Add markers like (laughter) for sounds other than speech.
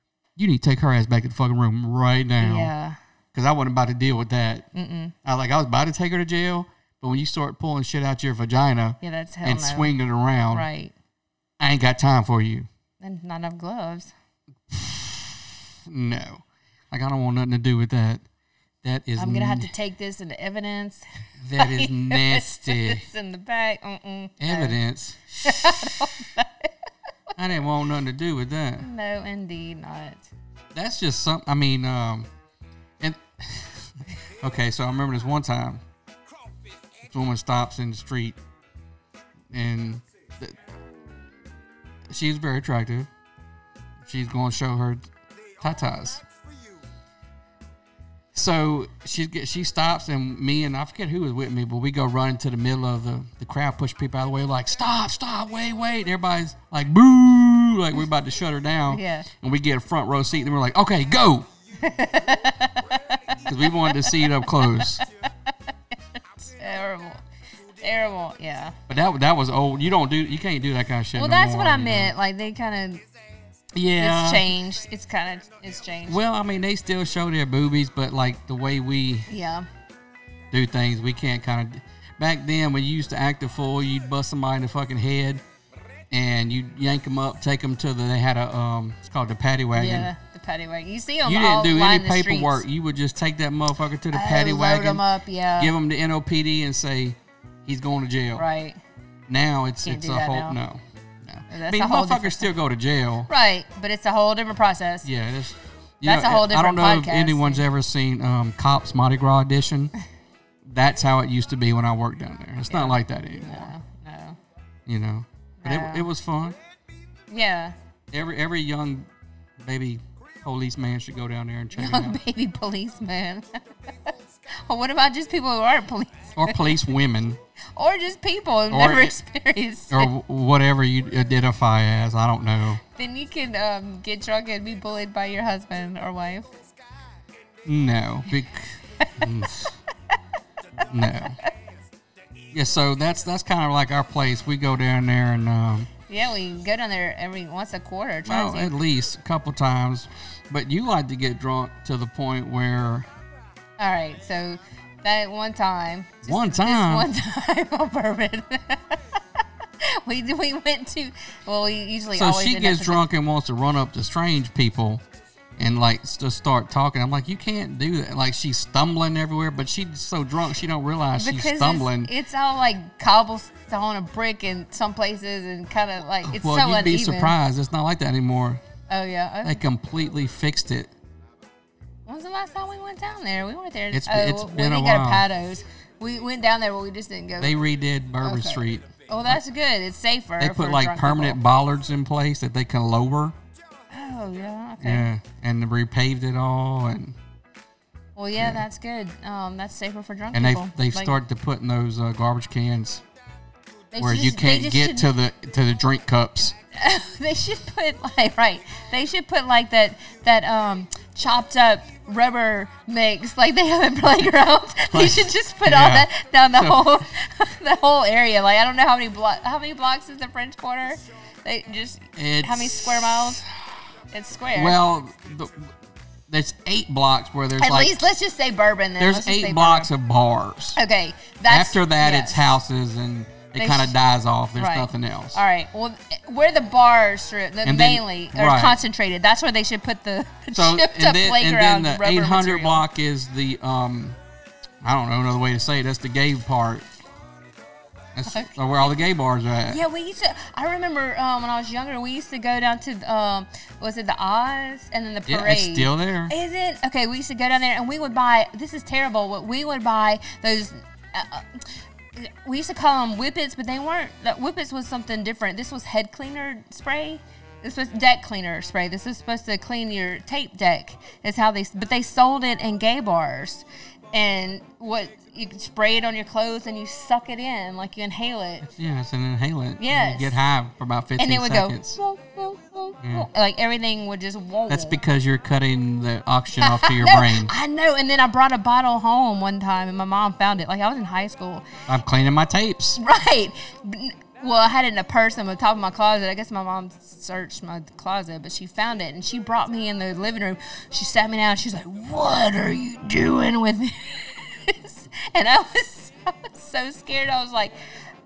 "You need to take her ass back to the fucking room right now," Yeah, because I wasn't about to deal with that. Mm-mm. I like, I was about to take her to jail, but when you start pulling shit out your vagina yeah, that's hell and no. swinging it around, right, I ain't got time for you. and not enough gloves. No, like I don't want nothing to do with that. That is I'm gonna have to n- take this into evidence. that (laughs) is nasty. It's in the back. Mm-mm. Evidence. I didn't want nothing to do with that. No, indeed not. That's just some. I mean, um, and (laughs) okay. So I remember this one time. This woman stops in the street, and th- she was very attractive. she's going to show her tatas. So she get- she stops and me and I forget who was with me, but we go running to the middle of the, the crowd, push people out of the way, like stop, stop, wait, wait. And everybody's like boo, like we're about to shut her down. Yeah. And we get a front row seat, and we're like, okay, go, because we wanted to see it up close. Terrible. Terrible. Yeah. But that that was old. You don't do you can't do that kind of shit. Well, no that's more, what I you know. meant. Like they kind of Yeah. it's changed. It's kind of it's changed. Well, I mean, they still show their boobies, but like the way we yeah. do things, we can't kind of. Back then, when you used to act a fool, you'd bust somebody in the fucking head, and you would yank them up, take them to the. They had a um, it's called the paddy wagon. Yeah. The paddy wagon. You see them You all didn't do lining any the paperwork. streets. You would just take that motherfucker to the Oh, paddy load wagon, 'em up, yeah. give him the NOPD, and say he's going to jail. Right. Now it's Can't it's do a that whole now. no. no. I That's mean, a whole motherfuckers different- still go to jail. Right. But it's a whole different process. Yeah, that's, you That's know, a whole I don't different know if podcast. anyone's ever seen um, Cops Mardi Gras edition. That's how it used to be when I worked down there. It's not like that anymore, No. you know. But No. it, it was fun. Yeah. Every every young baby policeman should go down there and check it out, (laughs) Baby policeman. (laughs) Or what about just people who aren't police, or police women, or just people who've Or never it- experienced? or it? wh- whatever you identify as. I don't know. Then you can um, get drunk and be bullied by your husband or wife. No, bec- mm. no. Yeah, so that's that's kind of like our place. We go down there and. Um, Yeah, we go down there every once a quarter. Try Well, to. at least a couple times. But you like to get drunk to the point where All right, so that one time, just One this time? one (laughs) time on bourbon. (laughs) we we went to well, we usually so always she end up gets at drunk and wants to run up to strange people and like s- just start talking. I'm like, you can't do that. Like she's stumbling everywhere, but she's so drunk she don't realize the, because she's it's- stumbling. It's, all like cobblestone and brick in some places, and kind of like it's well, so you'd be uneven. surprised. It's not like that anymore. Oh yeah. Oh, They completely fixed it. When's the last time we went down there? We weren't there. It's- oh, it's we been a didn't go to while. Pato's. We went down there, but we just didn't go. They redid Bourbon Okay. Street. oh, that's good. It's safer. They for put like drunk permanent people. bollards in place that they can lower. Oh yeah. Okay. Yeah, and they repaved it all and. Well, yeah, that's good. Um, that's safer for drunk and they people. they Like, start to putting those uh, garbage cans they where should you just- can't they just get should, to the to the drink cups. (laughs) They should put like right. They should put like that that um chopped up rubber mix like they have in (laughs) playgrounds. they Like, should just put all yeah. that (laughs) down the So- whole (laughs) the whole area. Like I don't know how many blo- how many blocks is the French Quarter. They just how many It's- square miles? It's square. Well, the, there's eight blocks where there's at like least let's just say bourbon. Then there's Let's just say eight blocks of bars. Bourbon. Okay, that's After that, yes. it's houses and it They kind of sh- dies off. There's Right. nothing else. All right. Well, th- where the bars are the And then- mainly are right. concentrated, that's where they should put the (laughs) So chipped and up then, and then playground the rubber 800 material. block is the um, I don't know another way to say it. That's the gay part. That's where all the gay bars are at. Yeah, we used to. I remember um, when I was younger, we used to go down to um, was it the Oz and then the Yeah, parade. it's still there. Is it okay? We used to go down there and we would buy. This is terrible. What we would buy those. Uh, uh, we used to call them whippets, but they weren't. The whippets was something different. This was head cleaner spray. This was deck cleaner spray. This is supposed to clean your tape deck. Is how they. But they sold it in gay bars, and what you could spray it on your clothes and you suck it in like you inhale it. Yeah, it's an inhalant. Yes. You get high for about 15 And it would seconds. Mm. go, "Whoa, whoa, whoa, whoa." like everything would just. Whoa. That's because you're cutting the oxygen off to your No, (laughs) brain. I know. And then I brought a bottle home one time, and my mom found it. Like I was in high school, I'm cleaning my tapes. right? But n- Well, I had it in a purse on the top of my closet. I guess my mom searched my closet, but she found it, and she brought me in the living room. She sat me down. She's like, "What are you doing with (laughs) this?" And I was, I was so scared. I was like.